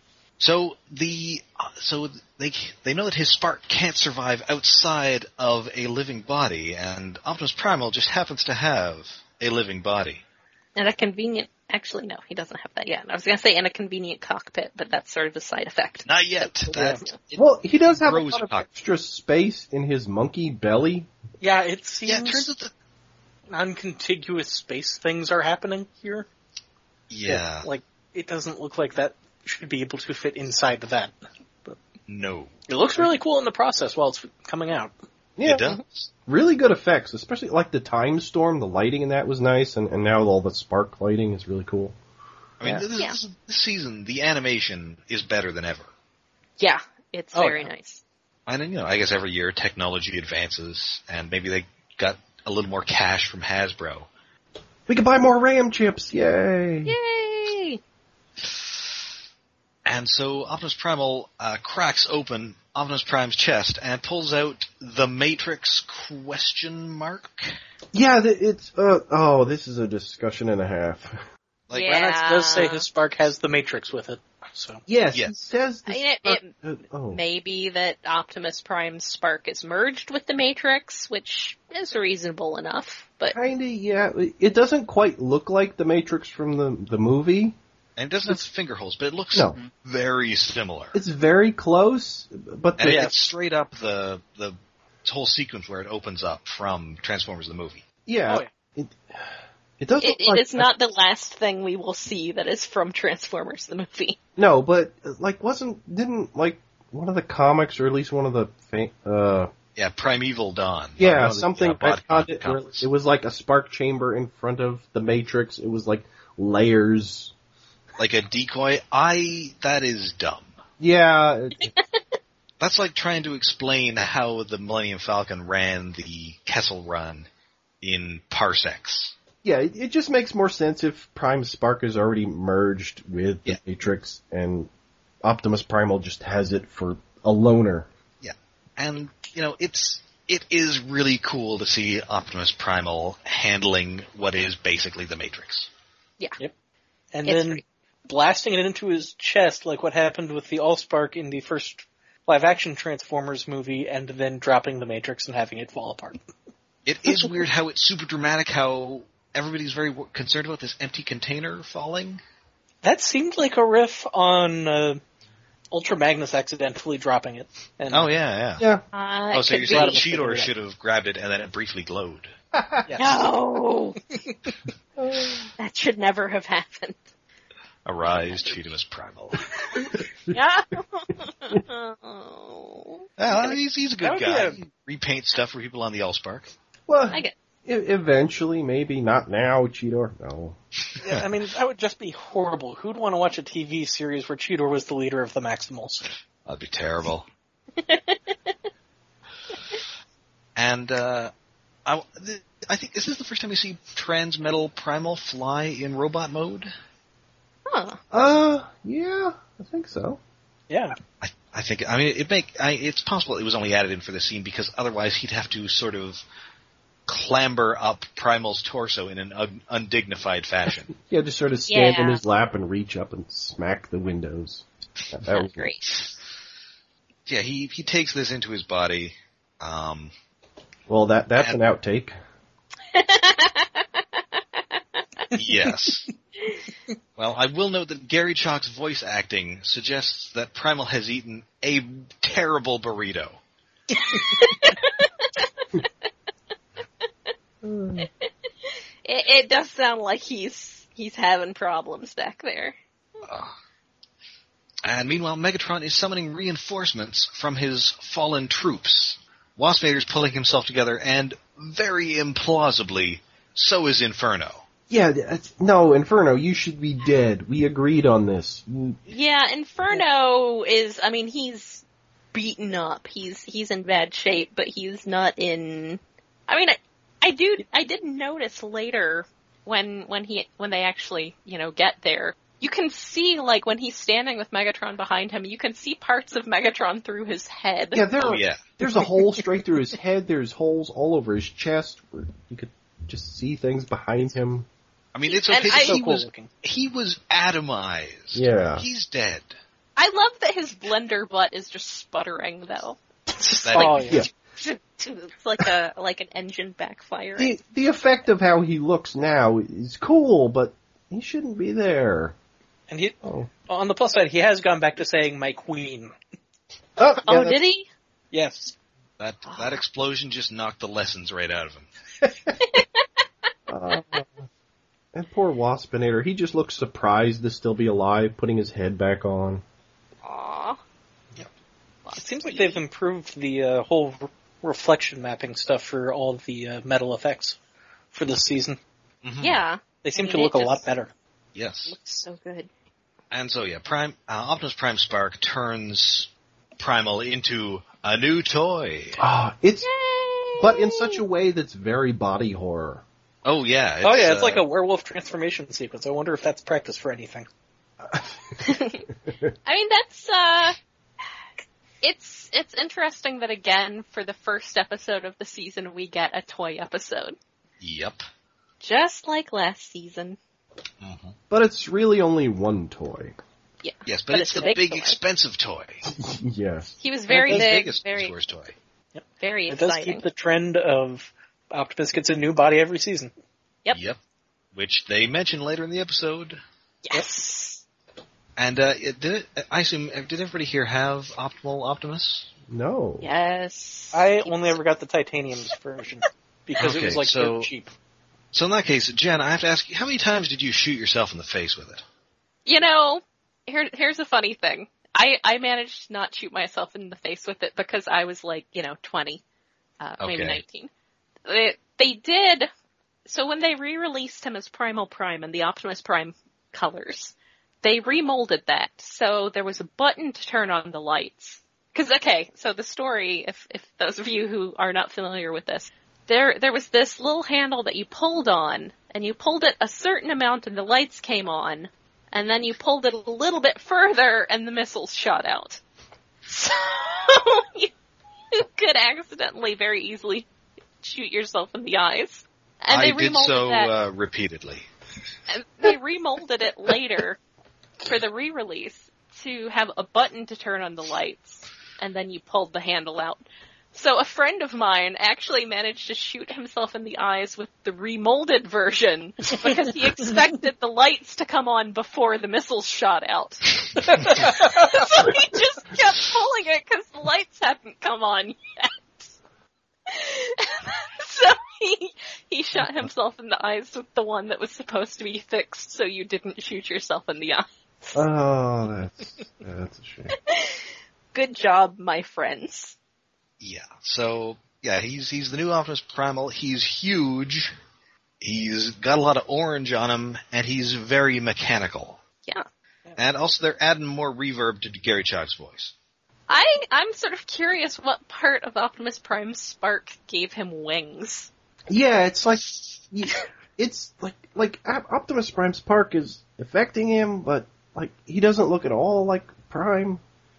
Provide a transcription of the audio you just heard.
So the uh, so they they know that his spark can't survive outside of a living body, and Optimus Primal just happens to have a living body. And a convenient, actually no, he doesn't have that yet. I was gonna say in a convenient cockpit, but that's sort of a side effect. Not yet. That, it- Well, he does have a Rose lot of cock. extra space in his monkey belly. Yeah, it yeah, it seems turns out that non-contiguous space things are happening here. yeah, Like, it doesn't look like that should be able to fit inside of that. no, It looks really cool in the process while it's coming out. Yeah, it does. really good effects, especially like the time storm, the lighting in that was nice, and, and now all the spark lighting is really cool. I mean, Yeah. this, Yeah. this, this season the animation is better than ever, Yeah, it's Oh, very yeah. nice. and then, you know, I guess every year technology advances, and maybe they got a little more cash from Hasbro. We can buy more RAM chips, yay! Yay! And so Optimus Primal uh, cracks open Optimus Prime's chest and pulls out the Matrix question mark. Yeah, th- it's uh oh, this is a discussion and a half. Like, Yeah. Ranax does say his spark has the Matrix with it, so Yes, Yes. it says I the mean, it- spark- it uh, oh. Maybe that Optimus Prime's spark is merged with the Matrix, which is reasonable enough, but Kinda, yeah. It doesn't quite look like the Matrix from the the movie. And it doesn't have finger holes, but it looks No. very similar. It's very close, but And the, it it's straight up the the whole sequence where it opens up from Transformers the movie. yeah, Oh, yeah. it it doesn't. it, look like it is not the last thing we will see that is from Transformers the movie. No, but uh, like, wasn't didn't like one of the comics, or at least one of the fa- uh Yeah, Primeval Dawn. yeah One of the, something. uh, bot- I found it, where comics. it was like a spark chamber in front of the Matrix. It was like layers. like a decoy. I that is dumb. Yeah, it- That's like trying to explain how the Millennium Falcon ran the Kessel Run in parsecs. yeah. It, it just makes more sense if Prime Spark is already merged with the Yeah. Matrix, and Optimus Primal just has it for a loner. and you know it's it is really cool to see Optimus Primal handling what is basically the Matrix. It's and then great. blasting it into his chest like what happened with the Allspark in the first live action Transformers movie and then dropping the Matrix and having it fall apart. It is weird how it's super dramatic. How everybody's very w- concerned about this empty container falling. That seemed like a riff on uh, Ultra Magnus accidentally dropping it. And Oh yeah, yeah. Yeah, Uh, Oh, so could you're saying be- be. Cheetor should have grabbed it and then it briefly glowed. yes. No! that should never have happened. Arise, Cheetimus Primal. No. Oh, he's, he's a That good would be guy. a- He repaints stuff for people on the Allspark. well, I get e- eventually, maybe not now, Cheetor. No. Yeah, I mean, that would just be horrible. Who'd want to watch a TV series where Cheetor was the leader of the Maximals? That'd be terrible. and uh, I, th- I think is this the first time we see trans metal primal fly in robot mode? huh. Uh, yeah, I think so. Yeah. I, I think. I mean, it make. I, it's possible it was only added in for this scene because otherwise he'd have to sort of clamber up Primal's torso in an un- undignified fashion. Yeah, just sort of stand in Yeah. his lap and reach up and smack the windows. That, that was Not great. yeah, he he takes this into his body. Um, Well, that that's an outtake. Yes. well, I will note that Gary Chalk's voice acting suggests that Primal has eaten a terrible burrito. It, it does sound like he's he's having problems back there. And meanwhile, Megatron is summoning reinforcements from his fallen troops. Wasp Vader's pulling himself together, and very implausibly, so is Inferno. Yeah, that's, no, Inferno, you should be dead. We agreed on this. You- Yeah, Inferno is. I mean, he's beaten up. He's he's in bad shape, but he's not in. I mean, I, I do. I did notice later when when he when they actually you know get there. You can see like when he's standing with Megatron behind him, you can see parts of Megatron through his head. Yeah, there Oh are, yeah. there's a hole straight through his head. There's holes all over his chest. Where you could just see things behind him. I mean, it's And okay. I- he so cool was looking. he was atomized. Yeah. He's dead. I love that his blender butt is just sputtering though. That- oh yeah. yeah. it's like a like an engine backfiring. The the effect of how he looks now is cool, but he shouldn't be there. And he, Oh, on the plus side, he has gone back to saying "my queen." oh, yeah, oh, that's- did he? Yes, That that explosion just knocked the lessons right out of him. Uh, that poor Waspinator, he just looks surprised to still be alive, putting his head back on. Aw. it seems like they've improved the uh, whole re- reflection mapping stuff for all the uh, metal effects for this season. Mhm. Yeah. They seem I to mean, look it a lot just- better. Yes. Looks so good. And so yeah, Prime uh, Optimus Prime Spark turns Primal into a new toy. Ah, it's Yay! but in such a way that's very body horror. Oh yeah. oh yeah, it's uh, like a werewolf transformation sequence. I wonder if that's practice for anything. I mean, that's uh, it's it's interesting that again for the first episode of the season we get a toy episode, Yep. just like last season. Mhm. But it's really only one toy. Yes, but, But it's, it's a the big big, toy. expensive toy. yes. He was very Yeah, that's big, biggest very Wars toy. very It does exciting. keep the trend of Optimus gets a new body every season. Yep. Which they mention later in the episode. yes. And uh, it, did it, I assume uh, did everybody here have Optimal Optimus? No. Yes. I only ever got the titanium's version because it Okay, was like so- dirt cheap. So in that case, Jen, I have to ask you, how many times did you shoot yourself in the face with it? You know, here here's a funny thing. I I managed to not shoot myself in the face with it because I was like, you know, 20, uh, maybe Okay. 19. They, they did. So when they re-released him as Primal Prime in the Optimus Prime colors, they remolded that. So there was a button to turn on the lights. Cause okay, so the story, if, if those of you who are not familiar with this, there, there was this little handle that you pulled on and you pulled it a certain amount and the lights came on and then you pulled it a little bit further and the missiles shot out. So you, you could accidentally very easily shoot yourself in the eyes. And I they did remolded so that. uh, repeatedly. And they remolded it later for the re-release to have a button to turn on the lights, and then you pulled the handle out. So a friend of mine actually managed to shoot himself in the eyes with the remolded version because he expected the lights to come on before the missiles shot out. so he just kept pulling it because the lights hadn't come on yet. so he he shot himself in the eyes with the one that was supposed to be fixed so you didn't shoot yourself in the eye. Oh, that's that's a shame. Good job, my friends. Yeah. So yeah, he's he's the new Optimus Primal. He's huge. He's got a lot of orange on him, and he's very mechanical. Yeah. And also, they're adding more reverb to Gary Chog's voice. I, I'm sort of curious what part of Optimus Prime's spark gave him wings. Yeah, it's like you- it's like like Op- Optimus Prime's park is affecting him, but like he doesn't look at all like Prime.